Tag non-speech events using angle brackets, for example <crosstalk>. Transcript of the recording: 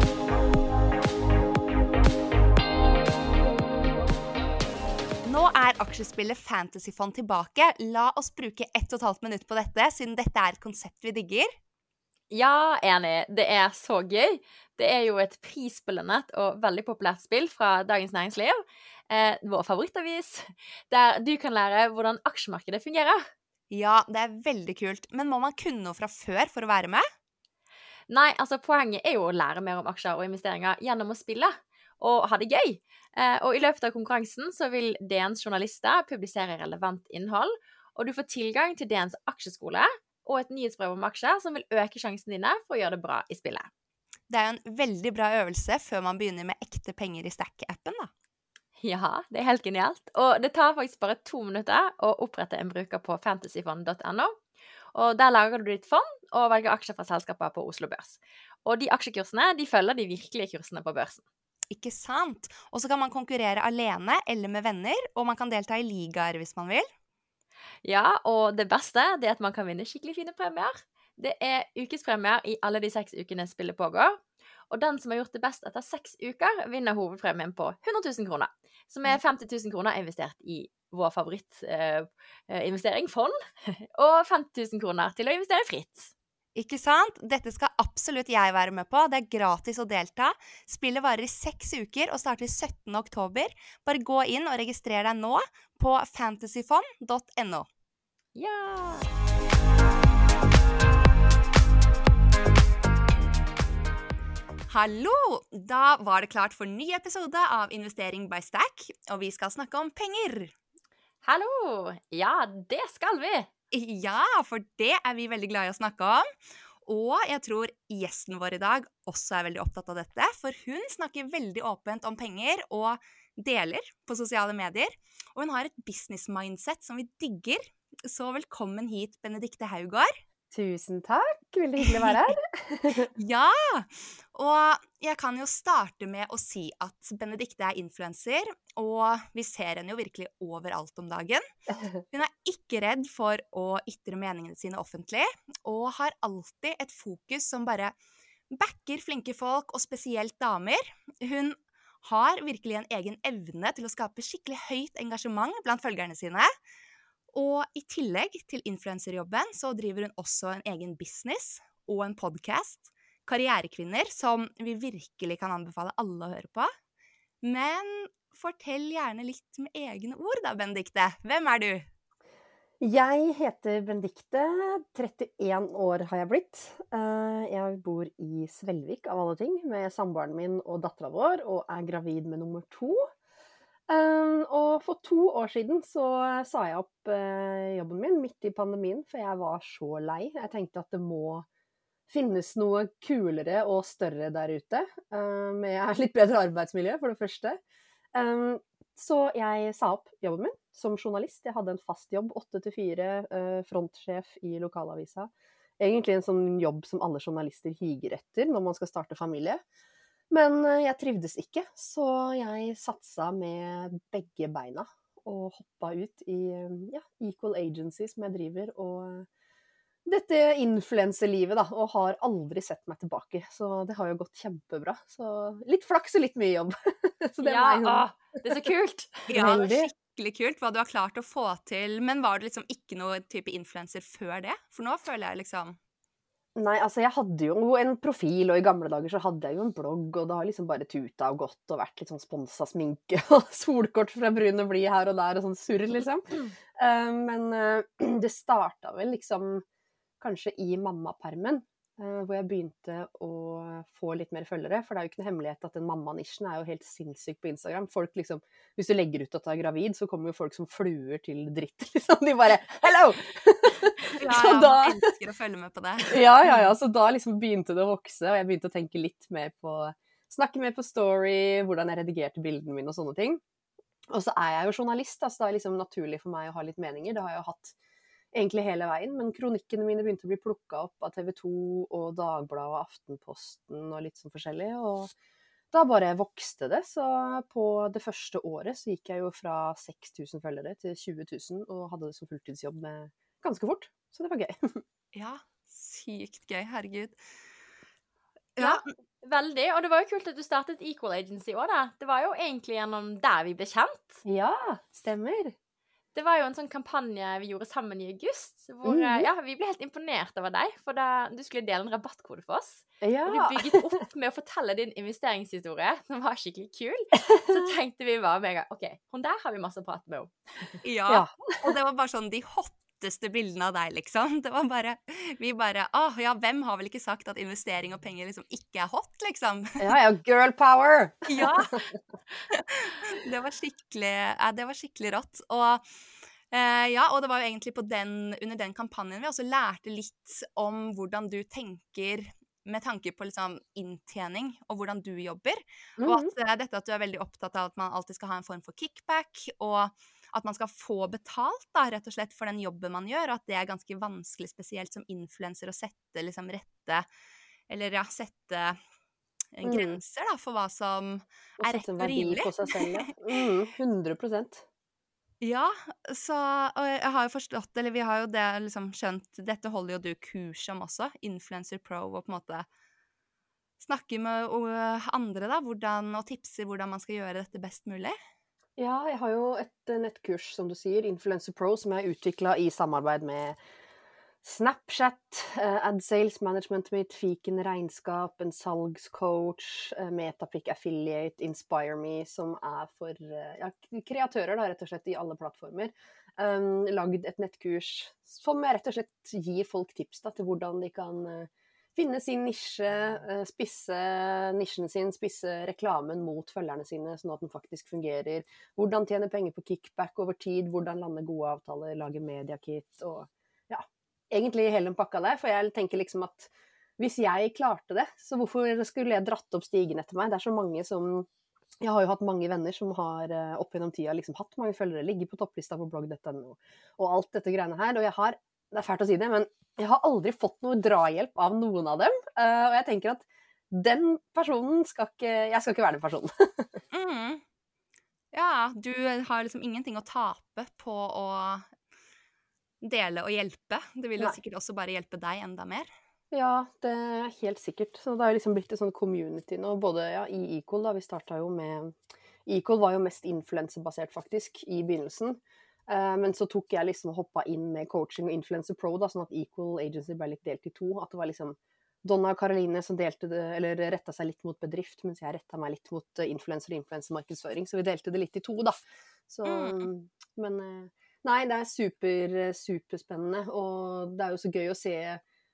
Nå er aksjespillet Fantasyfond tilbake. La oss bruke ett og et halvt minutt på dette, siden dette er et konsept vi digger. Ja, enig. Det er så gøy. Det er jo et prisbelønnet og veldig populært spill fra Dagens Næringsliv, eh, vår favorittavis, der du kan lære hvordan aksjemarkedet fungerer. Ja, det er veldig kult. Men må man kunne noe fra før for å være med? Nei, altså poenget er jo å lære mer om aksjer og investeringer gjennom å spille og ha det gøy. Eh, og i løpet av konkurransen så vil DNs journalister publisere relevant innhold, og du får tilgang til DNs aksjeskole og et nyhetsbrev om aksjer som vil øke sjansene dine for å gjøre det bra i spillet. Det er jo en veldig bra øvelse før man begynner med ekte penger i Stack-appen, da. Ja, det er helt genialt. Og det tar faktisk bare to minutter å opprette en bruker på fantasyfond.no. Og Der lager du ditt fond og velger aksjer fra selskaper på Oslo Børs. Og de aksjekursene de følger de virkelige kursene på børsen. Ikke sant? Og så kan man konkurrere alene eller med venner, og man kan delta i ligaer hvis man vil. Ja, og det beste det er at man kan vinne skikkelig fine premier. Det er ukespremier i alle de seks ukene spillet pågår. Og den som har gjort det best etter seks uker, vinner hovedpremien på 100 000 kroner. Som er 50 000 kroner investert i vår favorittinvestering, eh, fond. <laughs> Og 50 000 kroner til å investere fritt. Ikke sant? Dette skal absolutt jeg være med på. Det er gratis å delta. Spillet varer i seks uker og starter 17. oktober. Bare gå inn og registrer deg nå på fantasyfond.no. Ja! Hallo! Da var det klart for ny episode av Investering by Stack, og vi skal snakke om penger. Hallo! Ja, det skal vi. Ja, for det er vi veldig glad i å snakke om. Og jeg tror gjesten vår i dag også er veldig opptatt av dette, for hun snakker veldig åpent om penger og deler på sosiale medier. Og hun har et business mindset som vi digger. Så velkommen hit, Benedikte Haugård. Tusen takk. Veldig hyggelig å være her. <laughs> ja! Og jeg kan jo starte med å si at Benedikte er influenser, og vi ser henne jo virkelig overalt om dagen. <laughs> Hun er ikke redd for å ytre meningene sine offentlig, og har alltid et fokus som bare backer flinke folk, og spesielt damer. Hun har virkelig en egen evne til å skape skikkelig høyt engasjement blant følgerne sine. Og i tillegg til influenserjobben så driver hun også en egen business og en podkast, Karrierekvinner, som vi virkelig kan anbefale alle å høre på. Men fortell gjerne litt med egne ord da, Benedikte. Hvem er du? Jeg heter Benedikte. 31 år har jeg blitt. Eh, jeg bor i Svelvik, av alle ting, med samboeren min og dattera vår, og er gravid med nummer to. Um, og for to år siden så sa jeg opp uh, jobben min midt i pandemien, for jeg var så lei. Jeg tenkte at det må finnes noe kulere og større der ute, uh, med <laughs> litt bedre arbeidsmiljø, for det første. Um, så jeg sa opp jobben min som journalist. Jeg hadde en fast jobb, åtte til fire, frontsjef i lokalavisa. Egentlig en sånn jobb som alle journalister higer etter når man skal starte familie. Men eh, jeg trivdes ikke, så jeg satsa med begge beina og hoppa ut i ja, Equal Agency, som jeg driver, og eh, dette influenselivet, da, og har aldri sett meg tilbake. Så det har jo gått kjempebra. Så litt flaks og litt mye jobb. <laughs> det ja, å, det er så kult! <laughs> ja, det skikkelig kult hva du har klart å få til. Men var du liksom ikke noe type influenser før det? For nå føler jeg liksom Nei, altså jeg hadde jo en profil, og i gamle dager så hadde jeg jo en blogg, og det har liksom bare tuta og gått og vært litt sånn sponsa sminke <laughs> og solkort fra brune bli her og der og sånn surr, liksom. Uh, men uh, <clears throat> det starta vel liksom kanskje i mammapermen. Uh, hvor jeg begynte å få litt mer følgere. For det er jo ikke noe hemmelighet at den mammanisjen er jo helt sinnssyk på Instagram. Folk liksom, Hvis du legger ut at du er gravid, så kommer jo folk som fluer til dritt, <laughs> liksom. De bare 'hello!' <laughs> Ja, <laughs> ja, da, man elsker å følge med på det. ja, ja, ja. Så da liksom begynte det å vokse, og jeg begynte å tenke litt mer på Snakke mer på story, hvordan jeg redigerte bildene mine og sånne ting. Og så er jeg jo journalist, så det er liksom naturlig for meg å ha litt meninger. Det har jeg jo hatt egentlig hele veien, men kronikkene mine begynte å bli plukka opp av TV 2 og Dagbladet og Aftenposten og litt sånn forskjellig. Og da bare vokste det. Så på det første året så gikk jeg jo fra 6000 følgere til 20 000 og hadde det som fulltidsjobb med ganske fort. Så det var gøy. <laughs> Ja, sykt gøy. Herregud. Ja, veldig. Og det var jo kult at du startet Equal Agency òg, da. Det var jo egentlig gjennom der vi ble kjent. Ja, stemmer. Det var jo en sånn kampanje vi gjorde sammen i august, hvor mm ja, vi ble helt imponert over deg. For da du skulle dele en rabattkode for oss. Ja. Og du bygget opp med å fortelle din investeringshistorie, som var skikkelig kul. Så <laughs> tenkte vi bare med en gang OK, hun der har vi masse å prate med om. Ja. Ja. Og det var bare sånn de hotteste bildene av deg, liksom. Det var bare Vi bare Å ja, hvem har vel ikke sagt at investering og penger liksom ikke er hot, liksom? ja, ja, girl power! <laughs> Ja! Det var skikkelig ja, Det var skikkelig rått. Og Uh, ja, og det var jo egentlig på den, under den kampanjen vi også lærte litt om hvordan du tenker med tanke på liksom inntjening og hvordan du jobber. Og Mhm. at uh, dette at du er veldig opptatt av at man alltid skal ha en form for kickback, og at man skal få betalt da, rett og slett for den jobben man gjør, og at det er ganske vanskelig, spesielt som influenser, å sette liksom rette Eller ja, sette eh, Mm. grenser da, for hva som Å er rett sette en verdi rimelig. på seg selv, ja. <laughs> Mm, 100% Ja, så Og jeg har jo forstått, eller vi har jo det liksom skjønt Dette holder jo du kurs om også, Influencer Pro, og på en måte snakke med andre, da, hvordan, og tipser hvordan man skal gjøre dette best mulig. Ja, jeg har jo et eh, nettkurs, som du sier, Influencer Pro, som jeg har utvikla i samarbeid med Snapchat, eh, Ad Sales Management mitt, Fiken regnskap, en salgscoach, eh, Metapic Affiliate, Inspire Me, som er for ja, kreatører, da, rett og slett, i alle plattformer. Um, lagd et nettkurs som jeg rett og slett gir folk tips da, til hvordan de kan eh, finne sin nisje, eh, spisse nisjen sin, spisse reklamen mot følgerne sine, sånn at den faktisk fungerer. Hvordan tjene penger på kickback over tid, hvordan lande gode avtaler, lage mediakit og ja, egentlig hele den pakka der. For jeg tenker liksom at hvis jeg klarte det, så hvorfor skulle jeg dratt opp stigen etter meg? Det er så mange som jeg har jo hatt mange venner som har eh, opp gjennom tida liksom hatt mange følgere, ligger på topplista på blogg.no og alt dette greiene her. Og jeg har, det er fælt å si det, men jeg har aldri fått noe drahjelp av noen av dem. eh, og jeg tenker at den personen skal ikke Jeg skal ikke være den personen. <laughs> Mm. Ja, du har liksom ingenting å tape på å dele og hjelpe. Det vil jo Nei. sikkert også bare hjelpe deg enda mer. Ja, det er helt sikkert. Så det har liksom blitt et sånn community nå, både ja, i Equal, da. Vi starta jo med Equal var jo mest influensebasert, faktisk, i begynnelsen. Eh, men så tok jeg liksom og hoppa inn med coaching og Influencer Pro, da, sånn at Equal Agency ble litt delt i to. At det var liksom Donna og Caroline som delte det, eller retta seg litt mot bedrift, mens jeg retta meg litt mot eh, influenser og influensermarkedsføring. Så vi delte det litt i to, da. Så Mm. Men eh, nei, det er super, superspennende, og det er jo så gøy å se